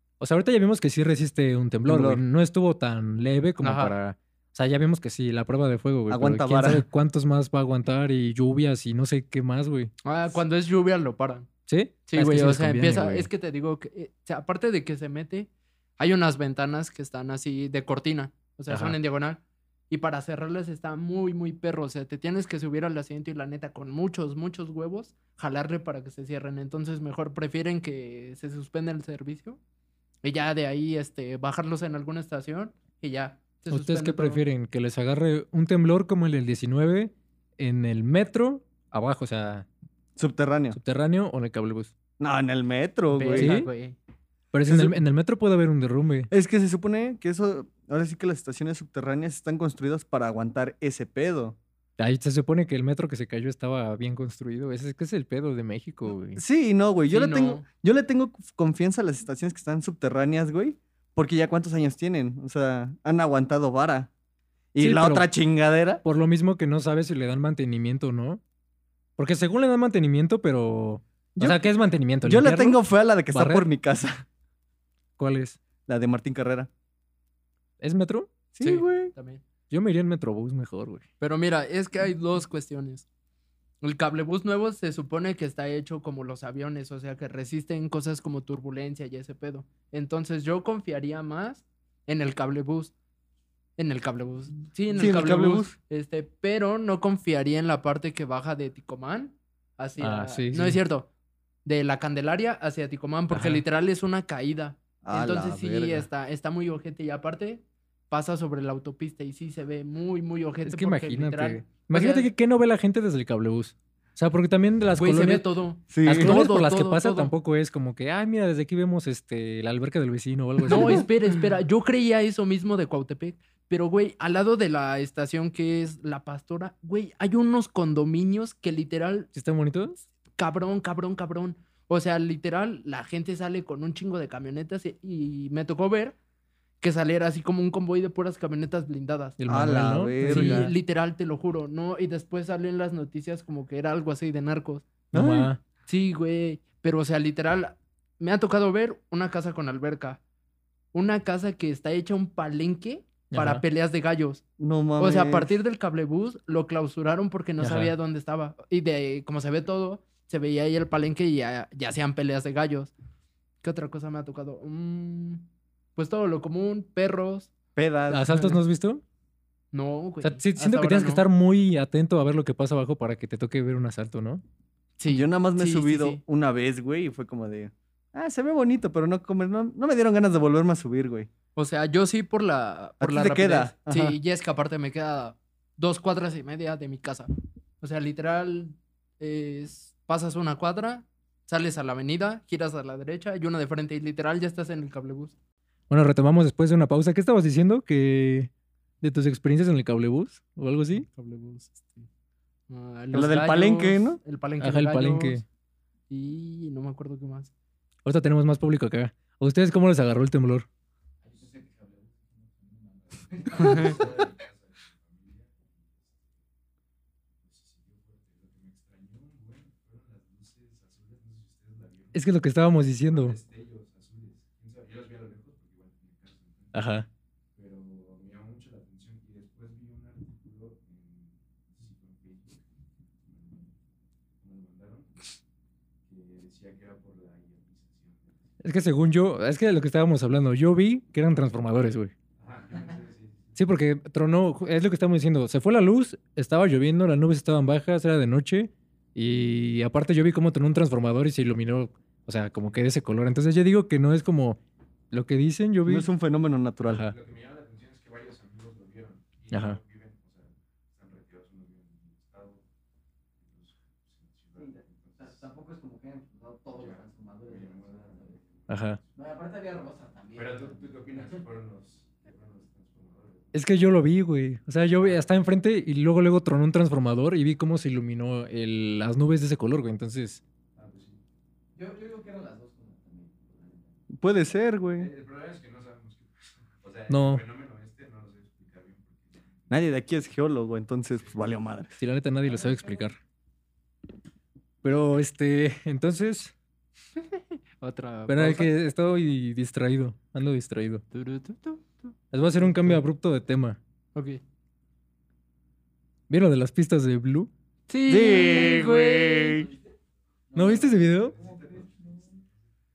o sea, ahorita ya vimos que sí resiste un temblor, güey. Temblor. No estuvo tan leve como Ajá. para o sea, ya vimos que sí, la prueba de fuego, güey. pero Aguanta quién vara. sabe cuántos más va a aguantar y lluvias y no sé qué más, güey. Ah, cuando es lluvia lo paran. ¿Sí? Ah, Sí, es que güey, o les sea, conviene, empieza, güey. es que te digo que, eh, o sea, aparte de que se mete, hay unas ventanas que están así de cortina, o sea, son Ajá. en diagonal. Y para cerrarlas está muy, muy perro, o sea, te tienes que subir al asiento y la neta, con muchos, muchos huevos, jalarle para que se cierren. Entonces, mejor prefieren que se suspenda el servicio y ya de ahí, este, bajarlos en alguna estación y ya. se ¿Ustedes suspende qué todo. prefieren? ¿Que les agarre un temblor como el del 19 en el metro abajo, o sea, Subterráneo. subterráneo o en el cablebús? No, en el metro, güey. Verga, ¿Sí? güey. Pero es Se en, el, sup- en el metro puede haber un derrumbe. Es que se supone que eso, ahora sí que las estaciones subterráneas están construidas para aguantar ese pedo. Ahí se supone que el metro que se cayó estaba bien construido. Ese es que es el pedo de México, güey. Sí, no, güey. Yo, Sí, le tengo, no. yo le tengo confianza a las estaciones que están subterráneas, güey, porque ya cuántos años tienen. O sea, han aguantado vara. Y Sí, la pero- otra chingadera. Por lo mismo que no sabes si le dan mantenimiento o no. Porque según le dan mantenimiento, pero. Yo- o sea, ¿qué es mantenimiento? Yo le ¿Limpiarlo? tengo fe a la de que está barrer. por mi casa, ¿Cuál es? la de Martín Carrera. ¿Es metro? Sí, Sí. güey. También. Yo me iría en Metrobús mejor, güey. Pero mira, es que hay dos cuestiones. El cablebús nuevo se supone que está hecho como los aviones, o sea, que resisten cosas como turbulencia y ese pedo. Entonces yo confiaría más en el cablebús. En el cablebús. Sí, en Sí, el cablebús. Este, pero no confiaría en la parte que baja de Ticomán hacia Ah, sí, No sí. es cierto. De la Candelaria hacia Ticomán porque Ajá. literal es una caída. A la Entonces sí verga. está está muy ojete y aparte pasa sobre la autopista y sí se ve muy muy ojete Es que porque imagínate. literal imagínate o sea- que qué no ve la gente desde el cablebús. O sea, porque también de las Güey, se ve colonias. todo. Sí. Las colonias Todo, por las todo, que pasa todo. tampoco es como que, ay, mira, desde aquí vemos este la alberca del vecino o algo así. No, espera, espera. Yo creía eso mismo de Cuautepec. Pero, güey, al lado de la estación que es La Pastora, güey, hay unos condominios que literal, ¿Sí están bonitos? cabrón, cabrón, cabrón. O sea, literal, la gente sale con un chingo de camionetas y, y me tocó ver que saliera así como un convoy de puras camionetas blindadas. Y el A Manuel, la ¿no? Sí, verga. literal, te lo juro, ¿no? Y después salen las noticias como que era algo así de narcos. No, Ay. ma. Sí, güey. Pero, o sea, literal, me ha tocado ver una casa con alberca. Una casa que está hecha un palenque eh, para Ajá. peleas de gallos. No mames. O sea, a partir del cablebús lo clausuraron porque no Ajá. sabía dónde estaba. Y de como se ve todo, se veía ahí el palenque y ya, ya hacían peleas de gallos. ¿Qué otra cosa me ha tocado? Mm, pues todo lo común, perros. Pedas. eh. ¿Asaltos no has visto? No, O güey. sea, sí- Pues hasta siento que ahora tienes que no. estar muy atento a ver lo que pasa abajo para que te toque ver un asalto, ¿no? Sí, Yo nada más me sí, he sí, subido sí. una vez, güey, y fue como de. Ah, se ve bonito, pero no, como- no, no me dieron ganas de volverme a subir, güey. O sea, yo sí por la. Por ti la te rapidez. queda, ajá. Sí, y es que aparte me queda dos cuadras y media de mi casa. O sea, literal, es- pasas una cuadra, sales a la avenida, giras a la derecha y una de frente. Y literal ya estás en el cablebús. Bueno, retomamos después de una pausa. ¿Qué estabas diciendo? Que de tus experiencias en el cablebús o algo así. Cablebús, este. ah, Lo los del palenque, gallos, ¿no? El palenque. Ajá, de el palenque. gallos, Y no me acuerdo qué más. Ahorita tenemos más público acá. ¿A ustedes cómo les agarró el temblor? Es que es lo que estábamos diciendo. Ajá. pero me llamó mucho la atención y después vi un artículo en, no sé si fue en Facebook, me lo mandaron, que decía que era por la ionización. Es que según yo, es que de lo que estábamos hablando, yo vi que eran transformadores, güey. Ajá, sí, sí, sí. Sí, porque tronó, ju- es lo que estamos diciendo. Se fue la luz, estaba lloviendo, las nubes estaban bajas, era de noche. Y aparte yo vi cómo tronó un transformador y se iluminó, o sea, como que de ese color. Entonces yo digo que no es como lo que dicen, yo vi. No es un fenómeno natural. Ajá. Lo que me llama la atención es que varios amigos lo vieron y Ajá. no viven, o sea, están retirados, no viven en el estado, otros en la ciudad. entonces, Tampoco es como que hayan explotado todos los transformadores. me llamó la- Ajá. No, y aparte había rosas también. Pero tú, tú qué opinas, fueron los, fueron los transformadores. Es que yo lo vi, güey. O sea, yo vi, estaba enfrente y luego, luego tronó un transformador y vi cómo se iluminó el- las nubes de ese color, güey. Entonces, Ah, pues sí. Yo, yo digo que eran las dos cosas también. la neta. Puede ser, El, güey. el problema es que no sabemos qué pasa. O sea, No. el fenómeno este no lo sé explicar bien porque Nadie de aquí es geólogo, entonces, pues, valió madre. si la neta nadie lo sabe explicar. Pero, este, entonces, Otra. pero es pausa. que estoy distraído, ando distraído. Turu, tu, tu, tu. Les voy a hacer un cambio abrupto de tema. Ok. ¿Vieron lo de las pistas de Blue? Sí, güey. ¿No viste ese video?